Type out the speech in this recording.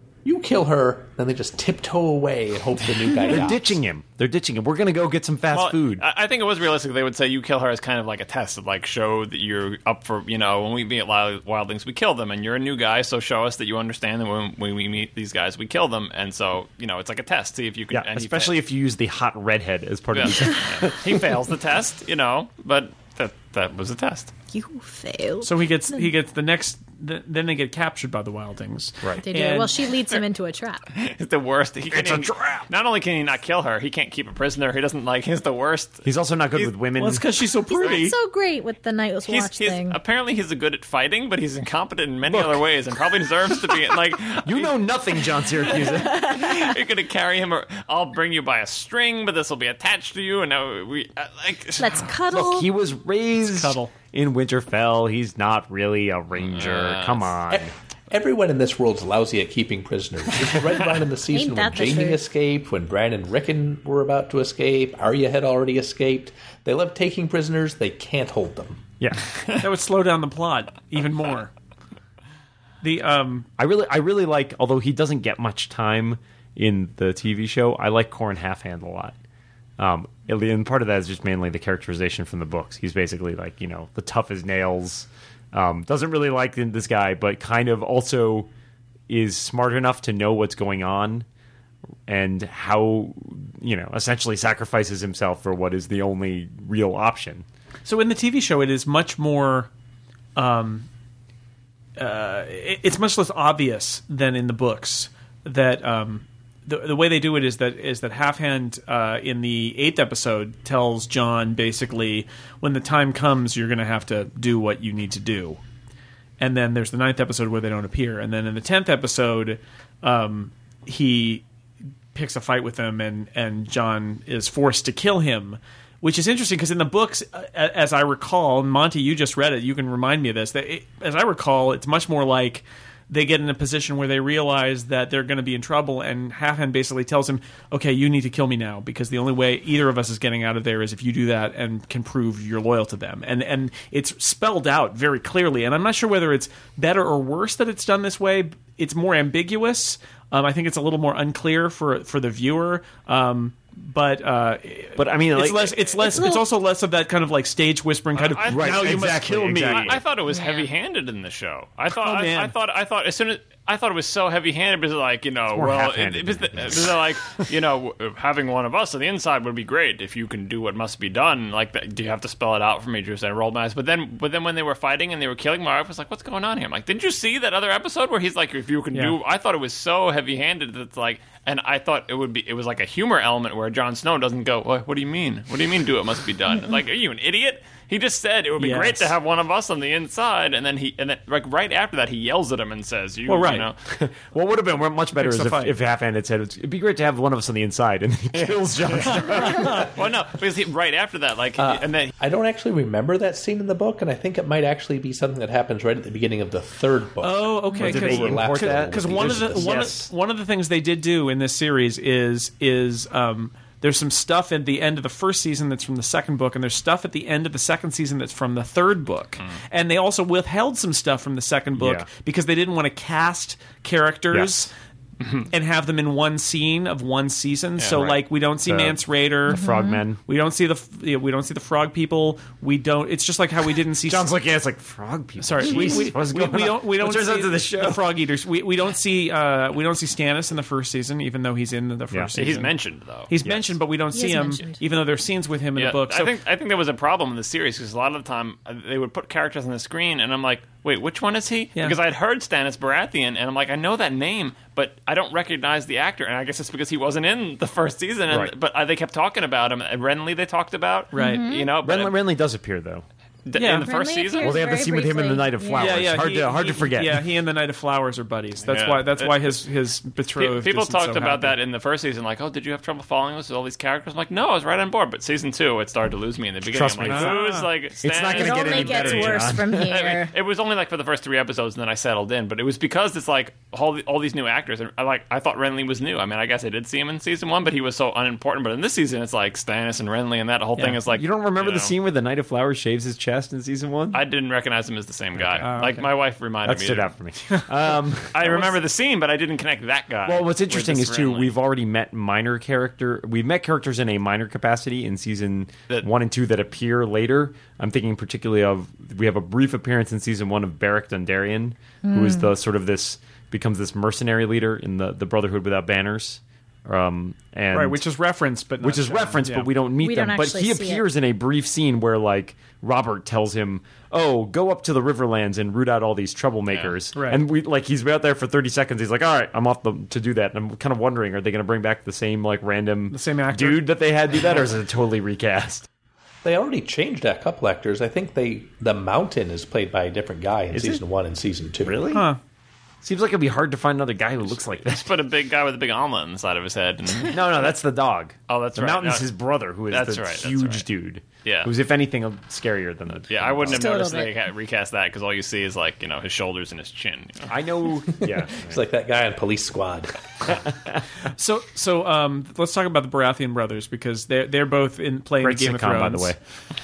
"You kill her," then they just tiptoe away and hope the new guy. They're dies. ditching him. They're ditching him. We're gonna go get some fast Well, food. I, I think it was realistic. They would say you kill her as kind of like a test, to, like show that you're up for. You know, when we meet wild, wildlings, we kill them, and you're a new guy, so show us that you understand that when, when we meet these guys, we kill them, and so you know, it's like a test. See if you can. yeah, and he especially fa- if you use the hot redhead as part of the Yeah. he fails the test, you know, but that that was a test. You failed. So he gets he gets the next. th then they get captured by the wildlings. Right. they do. And- Well, she leads him into a trap. It's the worst. He It's a can't even- trap. Not only can he not kill her, he can't keep a prisoner. He doesn't like. He's the worst. He's also not good with women. Well, it's because she's so pretty. He's not so great with the Night's He's, Watch he's- thing. apparently he's good at fighting, but he's incompetent in many other ways, and probably deserves to be like you know nothing, John Syracuse. You're gonna carry him. Or I'll bring you by a string, but this will be attached to you. And now we uh, like. Let's cuddle. Look, he was raised cuddle. in Winterfell. He's not really a ranger. Come on. Everyone in this world's lousy at keeping prisoners. It's right down in the season Ain't when that the Jamie truth? escaped, when Bran and Rickon were about to escape, Arya had already escaped. They love taking prisoners, they can't hold them. Yeah. that would slow down the plot even more. The um I really I really like although he doesn't get much time in the TV show, I like Corin Halfhand a lot. Um, and part of that is just mainly the characterization from the books. He's basically like, you know, the tough as nails. Um, doesn't really like this guy, but kind of also is smart enough to know what's going on and how, you know, essentially sacrifices himself for what is the only real option. so in the TV show it is much more um uh it- it's much less obvious than in the books that um the, the way they do it is that is that Halfhand uh, in the eighth episode tells John basically when the time comes you're going to have to do what you need to do, and then there's the ninth episode where they don't appear, and then in the tenth episode, um, he picks a fight with them, and and John is forced to kill him, which is interesting because in the books, uh, as I recall, Monty, you just read it, you can remind me of this. That it, as I recall, it's much more like. They get in a position where they realize that they're going to be in trouble, and Halfhand basically tells him, "Okay, you need to kill me now because the only way either of us is getting out of there is if you do that and can prove you're loyal to them." And and it's spelled out very clearly, and I'm not sure whether it's better or worse that it's done this way. It's more ambiguous, um, I think it's a little more unclear for for the viewer. Um, but uh, But I mean, it's like, less. It's less. It's, also less of that kind of like stage whispering kind of. I- now you must exactly, kill me. exactly. I, I thought it was heavy-handed in the show. I thought. Oh, man. I, I thought. I thought as soon as. I thought it was so heavy-handed because, like, you know, more well, it, half-handed it was than the- it was like, you know, w- uh, having one of us on the inside would be great if you can do what must be done. Like, that, do you have to spell it out for me, Drews? I rolled my eyes, but then, but then when they were fighting and they were killing, my wife was like, "What's going on here?" I'm like, "Didn't you see that other episode where he's like, if you can Yeah. do?" I thought it was so heavy-handed that's like, and I thought it would be, it was like a humor element where Jon Snow doesn't go, "What, what do you mean? What do you mean? Do it must be done?" like, are you an idiot? He just said it would be great Yes. to have one of us on the inside, and then he and then like right after that he yells at him and says, "You, Well, right. you know, Well, what would have been much better Picks is a if, fight. if Halfhand had said, it'd be great to have one of us on the inside, and he kills Jon Snow. well, no," because he, right after that, like, Uh, and then I don't actually remember that scene in the book, and I think it might actually be something that happens right at the beginning of the third book. Oh, okay. But did they Because import that? because one of the one, Yes. of, one of the things they did do in this series is is um, there's some stuff at the end of the first season that's from the second book, and there's stuff at the end of the second season that's from the third book, and they also withheld some stuff from the second book Hmm. Yeah. because they didn't want to cast characters. Yes. And have them in one scene of one season, so right. like we don't see The- Mance Raider, Mm-hmm. Frogmen. we don't see the f- yeah, we don't see the frog people, we don't. It's just like how we didn't see John's looking at us like frog people. Sorry, we, Jeez, we, what's we, going we on? don't we Well, don't turns see out to the show. frog eaters. We, we don't see uh, we don't see Stannis in the first season, even though he's in the, the first Yeah. season. he's mentioned though. He's mentioned, but we don't see is him, mentioned. even though there's scenes with him in Yeah, the book. So I think I think there was a problem in the series because a lot of the time uh, they would put characters on the screen, and I'm like, wait, which one is he? Yeah. Because I had heard Stannis Baratheon, and I'm like, I know that name, but I don't recognize the actor, and I guess it's because he wasn't in the first season. And, Right. But uh, they kept talking about him. Uh, Renly, they talked about, Right. Mhm. You know, but Renly, Renly does appear though. D- Yeah. in the first Friendly season. appears- Well, they have the Very scene with him and the briefly. Knight of Yeah. Flowers. yeah, yeah, hard he- to hard he- to forget. Yeah, he and the Knight of Flowers are buddies. That's Yeah. why. That's It- why his his betrothed. People isn't talked so about that happy. in the first season, like, "Oh, did you have trouble following us with all these characters?" I'm like, "No, I was right on board." But season two, it started to lose me in the beginning. Trust I'm me. like, Ah. who's like? not Stan- gonna It get only any gets better, worse John. from I mean, here. it was only like for the first three episodes, and then I settled in. But it was because it's like all the, all these new actors. And I like I thought Renly was new. I mean, I guess I did see him in season one, but he was so unimportant. But in this season, it's like Stannis and Renly, and that whole thing Yeah. is like You don't remember you the know, scene where the Knight of Flowers shaves his chest in season one? I didn't recognize him as the same guy. Oh, Like okay. my wife reminded that me. stood out for me. Um, I remember the scene, but I didn't connect that guy. well, what's with interesting this is too Renly. we've already met minor character. We've met characters in a minor capacity in season That- one and two that appear later. I'm thinking particularly of we have a brief appearance in season one of Beric Dondarrion, who is the sort of this becomes this mercenary leader in the the Brotherhood without banners. Um, and right, which is referenced, but not which is shown. referenced, Yeah. but we don't meet We them. don't but actually he see appears in a brief scene where like Robert tells him, "Oh, go up to the Riverlands and root out all these troublemakers." Yeah. Right. And we like he's out there for thirty seconds. He's like, "All right, I'm off the, to do that." And I'm kind of wondering, are they going to bring back the same like random The same actor? dude that they had do that, or is it a totally recast? They already changed a couple actors. I think they the Mountain is played by a different guy in season one and season two. Really? Huh. Seems like it'd be hard to find another guy who looks like that. Just put a big guy with a big alma on the side of his head. And, No, no, that's the dog. Oh, that's the right. mountain's No. his brother, who is That's the right, that's huge right. dude. Yeah. who's if anything scarier than the. yeah, I wouldn't have Just a noticed little they ca- recast that because all you see is like you know his shoulders and his chin. you know? I know. Yeah, It's like that guy on Police Squad. So so um, let's talk about the Baratheon brothers because they're they're both in playing Great the Game of sitcom, Thrones. by the way.